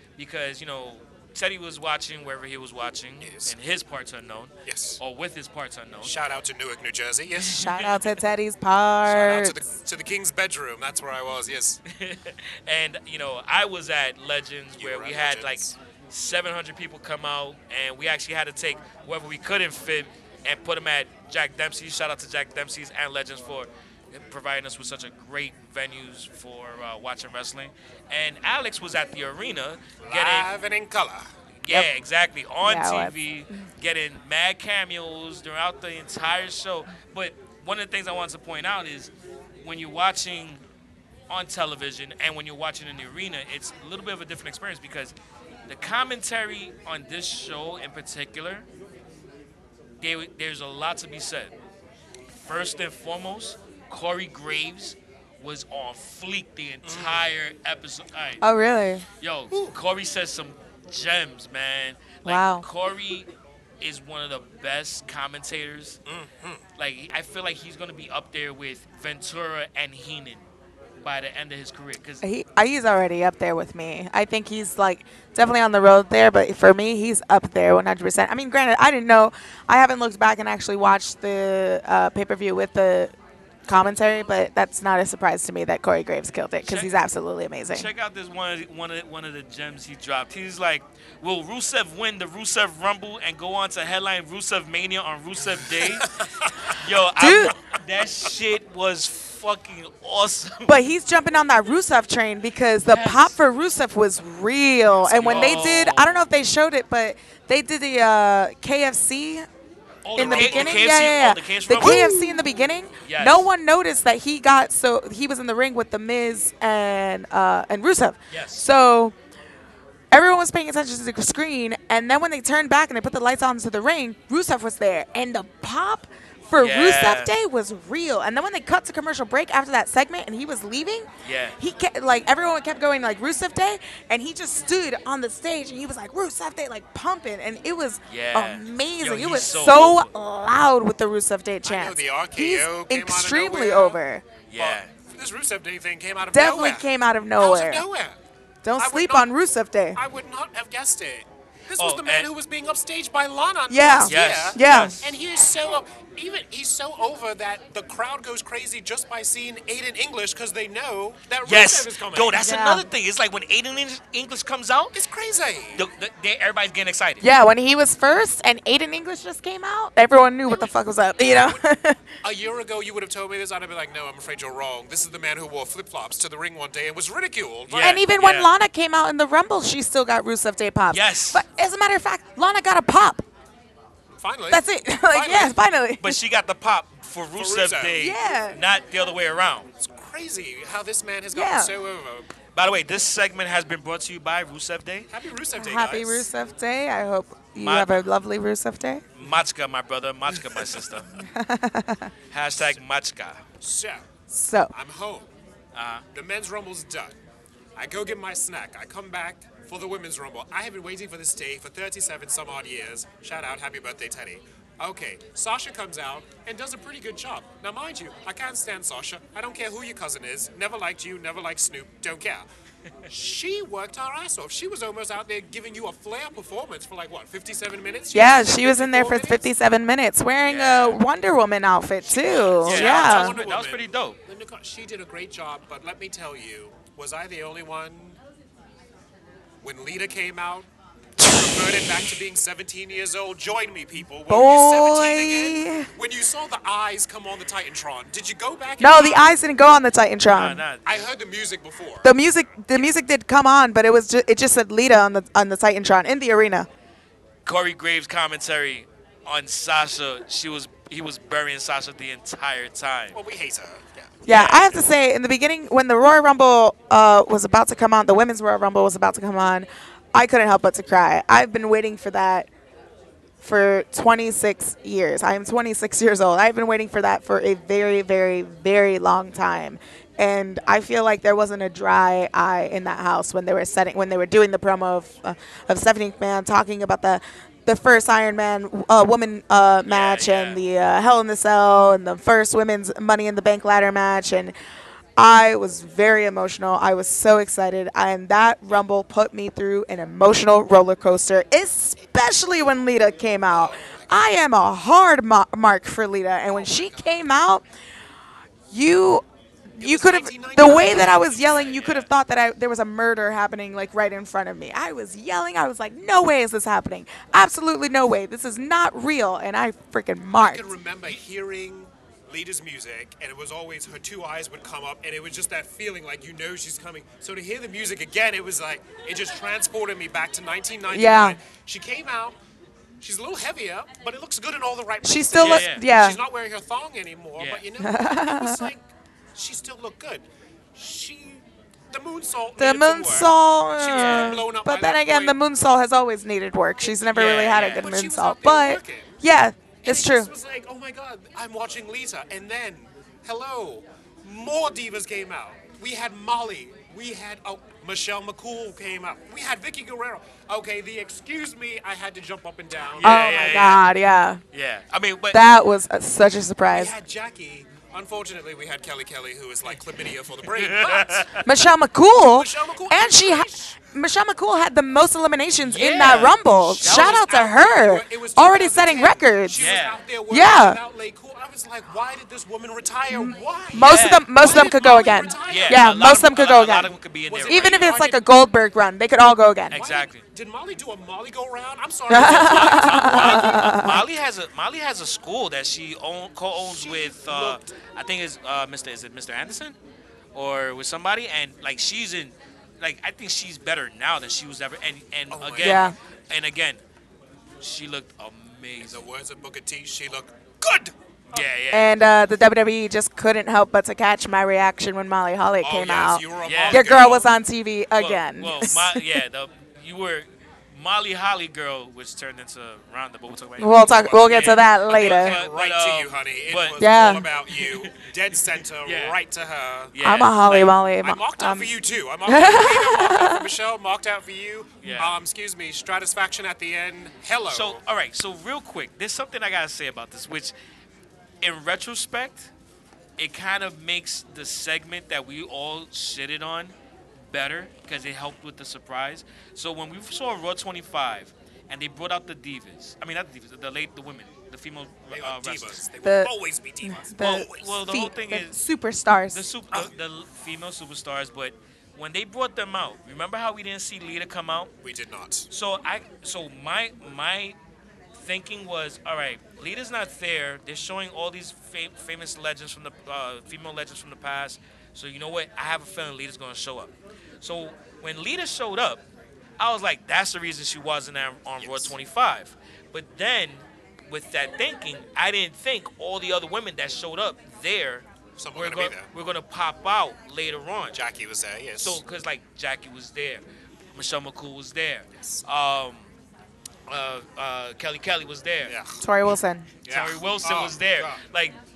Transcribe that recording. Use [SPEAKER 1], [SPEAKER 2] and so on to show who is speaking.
[SPEAKER 1] because you know Teddy was watching wherever he was watching
[SPEAKER 2] Yes.
[SPEAKER 1] and his parts unknown
[SPEAKER 2] yes.
[SPEAKER 1] or with his parts unknown.
[SPEAKER 2] Shout out to Newark, New Jersey. Yes.
[SPEAKER 3] Shout out to Teddy's parts.
[SPEAKER 2] Shout out to the to the king's bedroom. That's where I was. Yes.
[SPEAKER 1] And you know, I was at Legends
[SPEAKER 2] You
[SPEAKER 1] where we had
[SPEAKER 2] Legends.
[SPEAKER 1] like 700 people come out, and we actually had to take whoever we couldn't fit and put them at Jack Dempsey. Shout out to Jack Dempsey's and Legends for providing us with such a great venues for uh, watching wrestling. And Alex was at the arena getting
[SPEAKER 2] Live and in color.
[SPEAKER 1] yeah, exactly. On
[SPEAKER 3] Yeah, it
[SPEAKER 1] TV, getting mad cameos throughout the entire show. But one of the things I wanted to point out is when you're watching on television and when you're watching in the arena, it's a little bit of a different experience because the commentary on this show in particular, there, there's a lot to be said. First and foremost, Corey Graves was on fleek the entire episode. All right,
[SPEAKER 3] Oh really?
[SPEAKER 1] Yo, Corey says some gems, man. Like,
[SPEAKER 3] Wow.
[SPEAKER 1] Corey is one of the best commentators.
[SPEAKER 2] Mm-hmm.
[SPEAKER 1] Like, I feel like he's gonna be up there with Ventura and Heenan by the end of his career. Cause
[SPEAKER 3] He uh, he's already up there with me. I think he's like definitely on the road there, but for me, he's up there 100%. I mean, granted, I didn't know. I haven't looked back and actually watched the uh, pay per view with the commentary, but that's not a surprise to me that Corey Graves killed it because he's absolutely amazing.
[SPEAKER 1] check out this one one of one of the gems he dropped. He's like, "Will Rusev win the Rusev Rumble and go on to headline Rusev Mania on Rusev Day?" Yo,
[SPEAKER 3] Dude,
[SPEAKER 1] I, that shit was fucking awesome.
[SPEAKER 3] But he's jumping on that Rusev train because the
[SPEAKER 1] Yes.
[SPEAKER 3] pop for Rusev was real. And when they did. I don't know if they showed it, but they did the uh, KFC
[SPEAKER 1] Oh,
[SPEAKER 3] in the
[SPEAKER 1] K-
[SPEAKER 3] beginning.
[SPEAKER 1] KFC,
[SPEAKER 3] yeah, yeah, yeah.
[SPEAKER 1] The KFC,
[SPEAKER 3] the? KFC in the beginning.
[SPEAKER 1] Yes.
[SPEAKER 3] No one noticed that he got so he was in the ring with the Miz and uh, and Rusev.
[SPEAKER 1] Yes.
[SPEAKER 3] So everyone was paying attention to the screen, and then when they turned back and they put the lights on to the ring, Rusev was there, and the pop for
[SPEAKER 1] Yeah.
[SPEAKER 3] Rusev Day was real. And then when they cut to commercial break after that segment and he was leaving,
[SPEAKER 1] Yeah.
[SPEAKER 3] he kept like everyone kept going like Rusev Day, and he just stood on the stage and he was like Rusev Day, like pumping, and it was
[SPEAKER 1] Yeah.
[SPEAKER 3] amazing.
[SPEAKER 1] Yo,
[SPEAKER 3] it was
[SPEAKER 1] so
[SPEAKER 3] so, loud with the Rusev Day chant.
[SPEAKER 2] the RKO
[SPEAKER 3] He's
[SPEAKER 2] came out of
[SPEAKER 3] extremely over.
[SPEAKER 1] Yeah.
[SPEAKER 2] Well, this Rusev Day thing came out of
[SPEAKER 3] Definitely
[SPEAKER 2] nowhere.
[SPEAKER 3] came out of
[SPEAKER 2] Out
[SPEAKER 3] nowhere.
[SPEAKER 2] of nowhere.
[SPEAKER 3] Don't
[SPEAKER 2] I
[SPEAKER 3] sleep
[SPEAKER 2] not-
[SPEAKER 3] on Rusev Day.
[SPEAKER 2] I would not have guessed it. This
[SPEAKER 1] Oh,
[SPEAKER 2] was the man
[SPEAKER 1] and-
[SPEAKER 2] who was being upstaged by Lana
[SPEAKER 3] Yeah.
[SPEAKER 2] last
[SPEAKER 1] Yes.
[SPEAKER 2] year.
[SPEAKER 3] Yeah.
[SPEAKER 1] Yes.
[SPEAKER 2] And he is so even he's so over that the crowd goes crazy just by seeing Aiden English because they know that Rusev
[SPEAKER 1] Yes.
[SPEAKER 2] is coming.
[SPEAKER 1] Yo, that's
[SPEAKER 3] Yeah.
[SPEAKER 1] another thing. It's like when Aiden Eng- English comes out,
[SPEAKER 2] it's crazy.
[SPEAKER 1] the, the, they, everybody's getting excited.
[SPEAKER 3] Yeah, when he was first and Aiden English just came out, everyone knew what the fuck was up, you know?
[SPEAKER 2] A year ago, you would have told me this, I'd have been like, "No, I'm afraid you're wrong. This is the man who wore flip flops to the ring one day and was ridiculed."
[SPEAKER 1] Yeah.
[SPEAKER 3] and even when. Lana came out in the Rumble, she still got Rusev Day pops.
[SPEAKER 1] Yes.
[SPEAKER 3] But as a matter of fact, Lana got a pop.
[SPEAKER 2] Finally,
[SPEAKER 3] That's it. like,
[SPEAKER 2] Finally.
[SPEAKER 3] yeah, finally.
[SPEAKER 1] But she got the pop for Rusev,
[SPEAKER 2] Rusev.
[SPEAKER 1] Day,
[SPEAKER 3] Yeah.
[SPEAKER 1] not the other way around.
[SPEAKER 2] It's crazy how this man has gotten
[SPEAKER 3] Yeah.
[SPEAKER 2] so over.
[SPEAKER 1] By the way, this segment has been brought to you by Rusev Day.
[SPEAKER 2] Happy Rusev Day,
[SPEAKER 3] Happy
[SPEAKER 2] guys.
[SPEAKER 3] Rusev Day. I hope you
[SPEAKER 1] My-
[SPEAKER 3] have a lovely Rusev Day.
[SPEAKER 1] Machka, my brother. Machka, my sister. Hashtag Machka.
[SPEAKER 2] So,
[SPEAKER 3] So,
[SPEAKER 2] I'm home.
[SPEAKER 1] Uh-huh.
[SPEAKER 2] The men's rumble's done. I go get my snack. I come back for the women's rumble. I have been waiting for this day for 37 some odd years. Shout out, happy birthday, Teddy. Okay, Sasha comes out and does a pretty good job. Now, mind you, I can't stand Sasha. I don't care who your cousin is. Never liked you, never liked Snoop, don't care. She worked her ass off. She was almost out there giving you a flair performance for like, what, 57 minutes?
[SPEAKER 3] yeah,
[SPEAKER 2] was
[SPEAKER 3] she was in there for
[SPEAKER 2] minutes?
[SPEAKER 3] 57 minutes wearing
[SPEAKER 1] Yeah.
[SPEAKER 3] a Wonder Woman outfit, too.
[SPEAKER 2] Yeah,
[SPEAKER 3] Yeah.
[SPEAKER 2] I
[SPEAKER 1] That was, that was pretty dope.
[SPEAKER 2] She did a great job, but let me tell you, was I the only one when Lita came out? Reverted back to being 17 years old. Join me, people. Were you 17 again?
[SPEAKER 3] Boy.
[SPEAKER 2] When you saw the eyes come on the Titantron, did you go back? and
[SPEAKER 3] No, the eyes didn't go on the Titantron.
[SPEAKER 1] Nah, nah.
[SPEAKER 2] I heard the music before.
[SPEAKER 3] The music, the music did come on, but it was ju- it just said Lita on the on the Titantron in the arena.
[SPEAKER 1] Corey Graves commentary on Sasha. She was he was burying Sasha the entire time.
[SPEAKER 2] well, we hate her. Yeah.
[SPEAKER 3] Yeah, I have to say, in the beginning, when the Royal Rumble uh, was about to come on, the Women's Royal Rumble was about to come on, I couldn't help but to cry. I've been waiting for that for 26 years. I am 26 years old. I've been waiting for that for a very, very, very long time. And I feel like there wasn't a dry eye in that house when they were setting, when they were doing the promo of, uh, of Stephanie McMahon talking about the the first Iron Man uh, woman uh, match and
[SPEAKER 1] yeah.
[SPEAKER 3] the uh, Hell in the Cell and the first women's Money in the Bank ladder match and I was very emotional. I was so excited, and that Rumble put me through an emotional roller coaster, especially when Lita came out. I am a hard mark for Lita, and when she came out, you you could have the way that I was yelling, you could have thought that I there was a murder happening like right in front of me. I was yelling. I was like, "No way is this happening! Absolutely no way! This is not real!" And I freaking mark.
[SPEAKER 2] I
[SPEAKER 3] marked.
[SPEAKER 2] can remember hearing Lita's music, and it was always her two eyes would come up, and it was just that feeling like you know she's coming. So to hear the music again, it was like it just transported me back to 1999.
[SPEAKER 3] Yeah.
[SPEAKER 2] She came out. She's a little heavier, but it looks good in all the right places.
[SPEAKER 3] She still
[SPEAKER 1] Yeah, yeah.
[SPEAKER 3] yeah.
[SPEAKER 2] She's not wearing her thong anymore,
[SPEAKER 1] Yeah.
[SPEAKER 2] but you know, it was like she still looked good. She, the moonsault.
[SPEAKER 3] The moonsault,
[SPEAKER 2] up by
[SPEAKER 3] but then again, the
[SPEAKER 2] point.
[SPEAKER 3] moonsault has always needed work. She's never
[SPEAKER 1] Yeah,
[SPEAKER 3] really had
[SPEAKER 1] yeah.
[SPEAKER 3] a good
[SPEAKER 2] But
[SPEAKER 3] moonsault. But
[SPEAKER 2] working.
[SPEAKER 3] yeah, it's
[SPEAKER 2] it
[SPEAKER 3] true.
[SPEAKER 2] just was like, oh my god, I'm watching Lita, and then, hello, more divas came out. We had Molly. We had oh, Michelle McCool came out. We had Vickie Guerrero. Okay, the excuse me, I had to jump up and down.
[SPEAKER 3] oh
[SPEAKER 1] Yeah,
[SPEAKER 3] my
[SPEAKER 1] yeah, yeah.
[SPEAKER 3] God, yeah.
[SPEAKER 1] Yeah, I mean, but
[SPEAKER 3] That was uh, such a surprise.
[SPEAKER 2] We had Jackie. Unfortunately, we had Kelly Kelly, who is like chlamydia for the brain. But
[SPEAKER 3] Michelle McCool,
[SPEAKER 2] Michelle McCool-
[SPEAKER 3] and she, ha- Michelle McCool had the most eliminations in that Rumble.
[SPEAKER 1] That
[SPEAKER 3] Shout out to
[SPEAKER 2] out-
[SPEAKER 3] her,
[SPEAKER 2] it was
[SPEAKER 3] already setting records.
[SPEAKER 2] She
[SPEAKER 1] Yeah.
[SPEAKER 2] was out there working
[SPEAKER 3] Yeah.
[SPEAKER 2] without LayCool. I was was like, why did this woman retire? Why?
[SPEAKER 3] Most of them, most of them
[SPEAKER 2] did
[SPEAKER 3] could go again.
[SPEAKER 2] retire?
[SPEAKER 1] Yeah,
[SPEAKER 3] Yeah, most of them could go again.
[SPEAKER 1] of them could be in
[SPEAKER 2] Was
[SPEAKER 1] there
[SPEAKER 2] it
[SPEAKER 1] right
[SPEAKER 3] Even if it's like a Goldberg run, they could all go again.
[SPEAKER 2] Why did-
[SPEAKER 1] Exactly.
[SPEAKER 2] Did, Molly do a Molly go round? I'm sorry.
[SPEAKER 1] Molly has a Molly has a school that she own, co-owns
[SPEAKER 2] She
[SPEAKER 1] with uh, I think it's uh, Mr. Is it Mr. Anderson or with somebody and like she's in like I think she's better now than she was ever and and
[SPEAKER 2] Oh
[SPEAKER 1] again
[SPEAKER 3] Yeah.
[SPEAKER 1] and again she looked
[SPEAKER 2] In
[SPEAKER 1] amazing.
[SPEAKER 2] the words of Booker T, she looked good.
[SPEAKER 1] Yeah, yeah.
[SPEAKER 3] And uh, the WWE just couldn't help but to catch my reaction when Molly Holly
[SPEAKER 2] Oh,
[SPEAKER 3] came
[SPEAKER 2] yes,
[SPEAKER 3] out.
[SPEAKER 2] you were a
[SPEAKER 1] Yeah.
[SPEAKER 2] Molly
[SPEAKER 3] Your girl was on TV again.
[SPEAKER 1] Well, my, yeah, the, you were Molly Holly girl, which turned into Ronda, but we'll talk about
[SPEAKER 3] we'll talk. We'll get
[SPEAKER 1] Yeah.
[SPEAKER 3] to that
[SPEAKER 1] But-
[SPEAKER 3] later.
[SPEAKER 1] but-
[SPEAKER 2] right
[SPEAKER 1] but,
[SPEAKER 2] to you, honey. It
[SPEAKER 1] but-
[SPEAKER 2] was
[SPEAKER 3] Yeah.
[SPEAKER 2] all about you. Dead center,
[SPEAKER 1] Yeah.
[SPEAKER 2] right to her.
[SPEAKER 1] Yeah,
[SPEAKER 3] I'm a Holly
[SPEAKER 1] like,
[SPEAKER 3] Molly.
[SPEAKER 2] I mocked out
[SPEAKER 3] um,
[SPEAKER 2] for you too. I mocked out for Lita, mocked out for Michelle, mocked out for you.
[SPEAKER 1] Yeah.
[SPEAKER 2] Um, excuse me, Stratusfaction at the end. Hello.
[SPEAKER 1] So, all right. So, real quick, there's something I gotta say about this, which, in retrospect, it kind of makes the segment that we all shitted on better because it helped with the surprise. So when we saw Raw 25 and they brought out the divas, I mean not the divas, the late the women, the female
[SPEAKER 2] they
[SPEAKER 1] uh,
[SPEAKER 2] are
[SPEAKER 1] wrestlers.
[SPEAKER 2] divas. They
[SPEAKER 3] The-
[SPEAKER 2] will always be divas.
[SPEAKER 3] the
[SPEAKER 1] Well, well, the whole thing
[SPEAKER 3] the
[SPEAKER 1] is-
[SPEAKER 3] superstars.
[SPEAKER 1] The, sup- the, the female superstars, but when they brought them out, remember how we didn't see Lita come out?
[SPEAKER 2] We did not.
[SPEAKER 1] So I so my my thinking was all right. Lita's not there. They're showing all these fam- famous legends from the uh, female legends from the past. So you know what? I have a feeling Lita's gonna show up. So when Lita showed up, I was like, that's the reason she wasn't on, on Raw 25. But then with that thinking, I didn't think all the other women that showed up there
[SPEAKER 2] were
[SPEAKER 1] were
[SPEAKER 2] gonna be
[SPEAKER 1] gonna,
[SPEAKER 2] there.
[SPEAKER 1] we're gonna pop out later on.
[SPEAKER 2] Jackie was there, yes.
[SPEAKER 1] So, cause like Jackie was there, Michelle McCool was there, um, uh, uh, Kelly Kelly was there,
[SPEAKER 2] yeah.
[SPEAKER 3] Torrie Wilson.
[SPEAKER 2] Yeah.
[SPEAKER 1] Terry Wilson
[SPEAKER 2] Oh,
[SPEAKER 1] was there.
[SPEAKER 2] God.
[SPEAKER 1] Like,